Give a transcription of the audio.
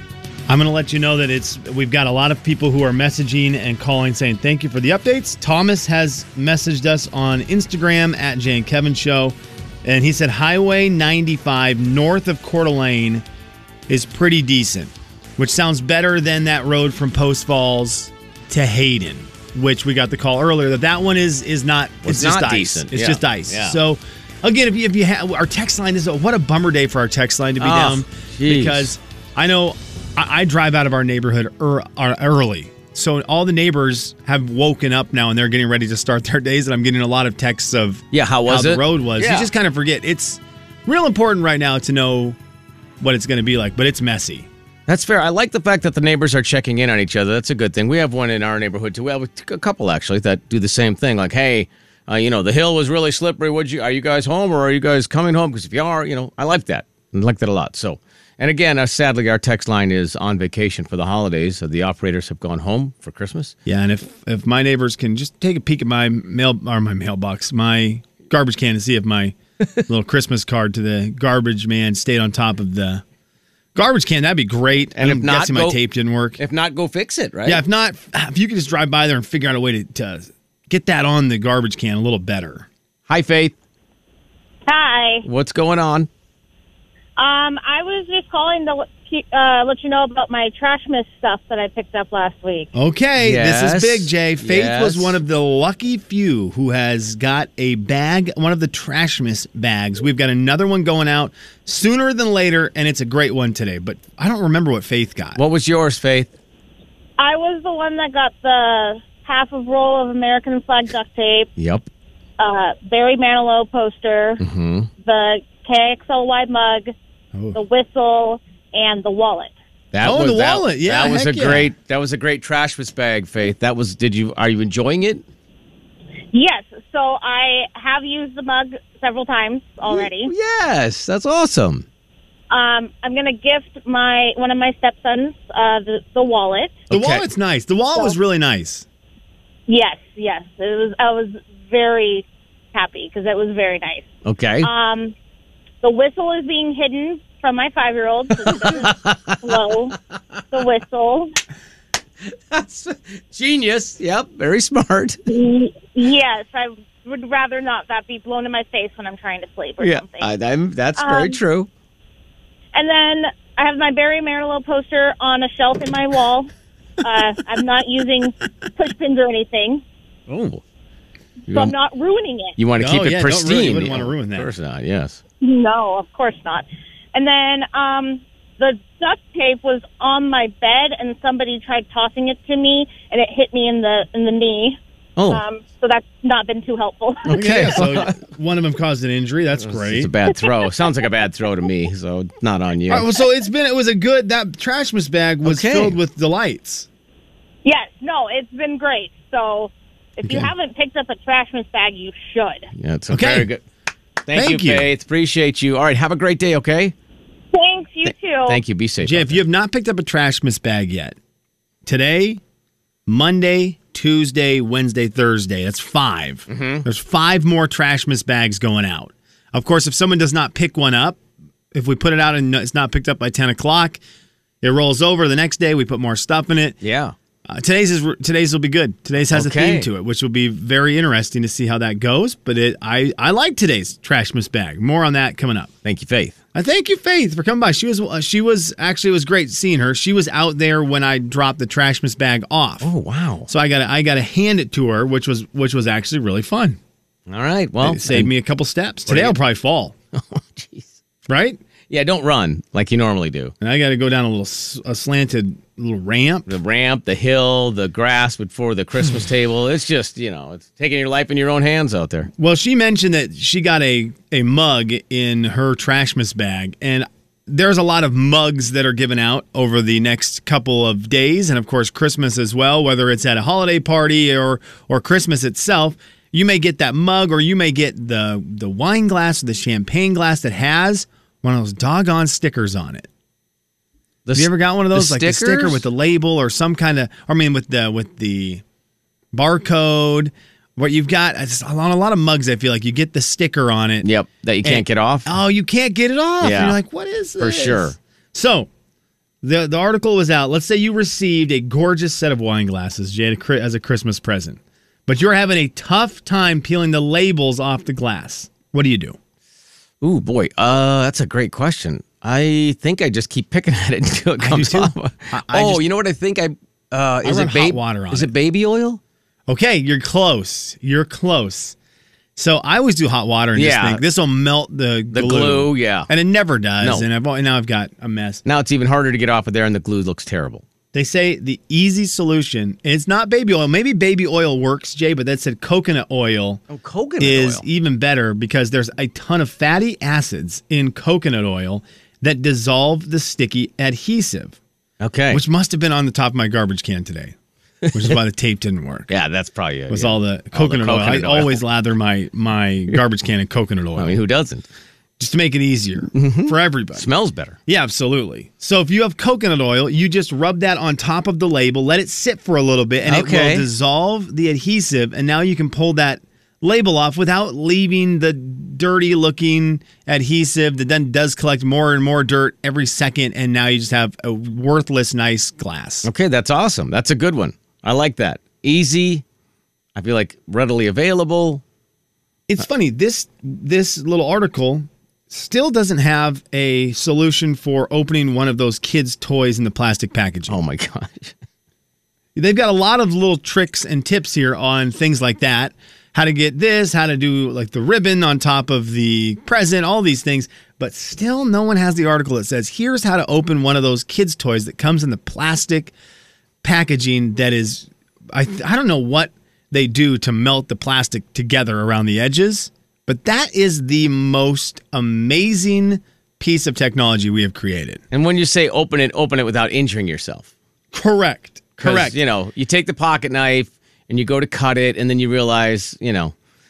I'm going to let you know that it's we've got a lot of people who are messaging and calling saying thank you for the updates. Thomas has messaged us on Instagram at Jay and Kevin Show, and he said Highway 95 north of Coeur d'Alene is pretty decent, which sounds better than that road from Post Falls to Hayden, which we got the call earlier that that one is is not Well, it's just not ice. decent. It's Yeah. just ice. Yeah. So again, if you, if you have our text line is what a bummer day for our text line to be Oh, down jeez. because I know I, I drive out of our neighborhood er, er- early. So all the neighbors have woken up now and they're getting ready to start their days. And I'm getting a lot of texts of Yeah, how was the it? road was. Yeah. You just kind of forget. It's real important right now to know what it's going to be like, but it's messy. That's fair. I like the fact that the neighbors are checking in on each other. That's a good thing. We have one in our neighborhood too. Well, a couple actually that do the same thing. Like, hey, uh, you know, the hill was really slippery. Would you? Are you guys home or are you guys coming home? Because if you are, you know, I like that. I like that a lot. So, and again, uh, sadly, our text line is on vacation for the holidays. So the operators have gone home for Christmas. Yeah, and if if my neighbors can just take a peek at my mail or my mailbox, my garbage can, to see if my little Christmas card to the garbage man stayed on top of the garbage can, that'd be great. And if I'm not, guessing go- my tape didn't work. If not, go fix it. Right? yeah, if not, if you could just drive by there and figure out a way to, to get that on the garbage can a little better. Hi, Faith. Hi. What's going on? Um, I was just calling to let you- uh, let you know about my trash mist stuff that I picked up last week. Okay, Yes. this is big, Jay. Faith was Yes. one of the lucky few who has got a bag, one of the trash miss bags. We've got another one going out sooner than later, and it's a great one today. But I don't remember what Faith got. What was yours, Faith? I was the one that got the half a roll of American flag duct tape, Yep. Hmm. uh, Barry Manilow poster, Mm-hmm. the KXLY mug, the whistle, and the wallet. That Oh, was, the that- wallet. Yeah, that was a heck yeah. great. That was a great trash was bag, Faith. That was. Did you? Are you enjoying it? Yes, so I have used the mug several times already. Yes, that's awesome. Um, I'm going to gift my one of my stepsons uh, the, the wallet. the Okay. wallet's nice. The wallet was really nice. Yes, yes. It was. I was very happy because it was very nice. Okay. Um, the whistle is being hidden from my five-year-old. So he doesn't blow the whistle. Um, That's genius. Yep. Very smart. Yes, I would rather not that be blown in my face when I'm trying to sleep or Yeah. something. I, I'm, that's very Um, true. and then I have my Barry Manilow poster on a shelf in my wall. Uh, I'm not using pushpins or anything, Oh. You, so I'm not ruining it. you want to No, keep it yeah, don't ruin- you pristine. wouldn't wanna ruin that. Of course not. Yes. No, of course not. And then um, the duct tape was on my bed, and somebody tried tossing it to me, and it hit me in the in the knee. Oh. Um, so that's not been too helpful. okay. Yeah, so one of them caused an injury. That's It's great. a bad throw. Sounds like a bad throw to me. So not on you. All right, well, so it's been it was a good that trash miss bag was Okay. filled with delights. yes, no, it's been great. So if you Okay. haven't picked up a trash miss bag, you should. yeah. It's a Okay. very good. Thank, Thank you, you. Faith. Appreciate you. All right. Have a great day. Okay. Thanks, you too. Thank you. Be safe. Jay, out if you have not picked up a trash miss bag yet, today, Monday, Tuesday, Wednesday, Thursday, that's 5 Mm-hmm. There's five more trash miss bags going out. Of course, if someone does not pick one up, if we put it out and it's not picked up by 10 o'clock, it rolls over. The next day, we put more stuff in it. there. Yeah. Uh, today's is today's will be good. Today's has Okay. a theme to it, which will be very interesting to see how that goes. But it, I I like today's trash miss bag. More on that coming up. Thank you, Faith. I thank you, Faith, for coming by. She was uh, she was actually it was great seeing her. She was out there when I dropped the trash miss bag off. Oh wow. So I got I got to hand it to her, which was which was actually really fun. All right. Well. It saved me a couple steps. Today you- Oh, I'll probably fall, Jeez. right? Yeah. Don't run like you normally do. And I got to go down a little s- a slanted little ramp. the ramp, the hill, the grass before the Christmas table. It's just, you know, it's taking your life in your own hands out there. Well, she mentioned that she got a a mug in her trash miss bag, and there's a lot of mugs that are given out over the next couple of days, and of course Christmas as well. Whether it's at a holiday party or or Christmas itself, you may get that mug, or you may get the the wine glass or the champagne glass that has one of those doggone stickers on it. The Have you ever got one of the those, like the sticker stickers? with the label or some kind of? I mean, with the with the barcode. what you've got it's on a lot of mugs. I feel like you get the sticker on it. Yep, that you can't And- get off. Oh, you can't get it off. Yeah. And you're like, what is this? For sure. So the the article was out. Let's say you received a gorgeous set of wine glasses, Jade, cri- as a Christmas present, but you're having a tough time peeling the labels off the glass. What do you do? Ooh, boy. Uh, that's a great question. I think I just keep picking at it until it I do comes too. off. I- I oh, just- you know what I think? I uh, is run it hot baby water on Is it. it baby oil? Okay, you're close. You're close. So I always do hot water and just Yeah. think this will melt the The glue, yeah. and it never does. No. And I've al- and now I've got a mess. Now it's even harder to get off of there, and the glue looks terrible. They say the easy solution. And it's not baby oil. Maybe baby oil works, Jay, but that said coconut oil. Oh, coconut is even better because there's a ton of fatty acids in coconut oil that dissolve the sticky adhesive, Okay. which must have been on the top of my garbage can today, which is why the tape didn't work. yeah, that's probably it. It was yeah. all the coconut, coconut oil. oil. Oh, I always lather my my garbage can in coconut oil I mean, who doesn't? just to make it easier for everybody. Smells better. Yeah, absolutely. So if you have coconut oil, you just rub that on top of the label, let it sit for a little bit, and it Okay. will dissolve the adhesive. And now you can pull that label off without leaving the dirty looking adhesive that then does collect more and more dirt every second. And now you just have a worthless, nice glass. Okay, that's awesome. That's a good one. I like that. Easy. I feel like readily available. It's funny this this little article still doesn't have a solution for opening one of those kids' toys in the plastic packaging. Oh my gosh. They've got a lot of little tricks and tips here on things like that. How to get this, how to do like the ribbon on top of the present, all these things. But still, no one has the article that says, here's how to open one of those kids' toys that comes in the plastic packaging that is, I, I don't know what they do to melt the plastic together around the edges, but that is the most amazing piece of technology we have created. And when you say open it, open it without injuring yourself. Correct. 'Cause, Correct. You know, you take the pocket knife and you go to cut it, and then you realize, you know,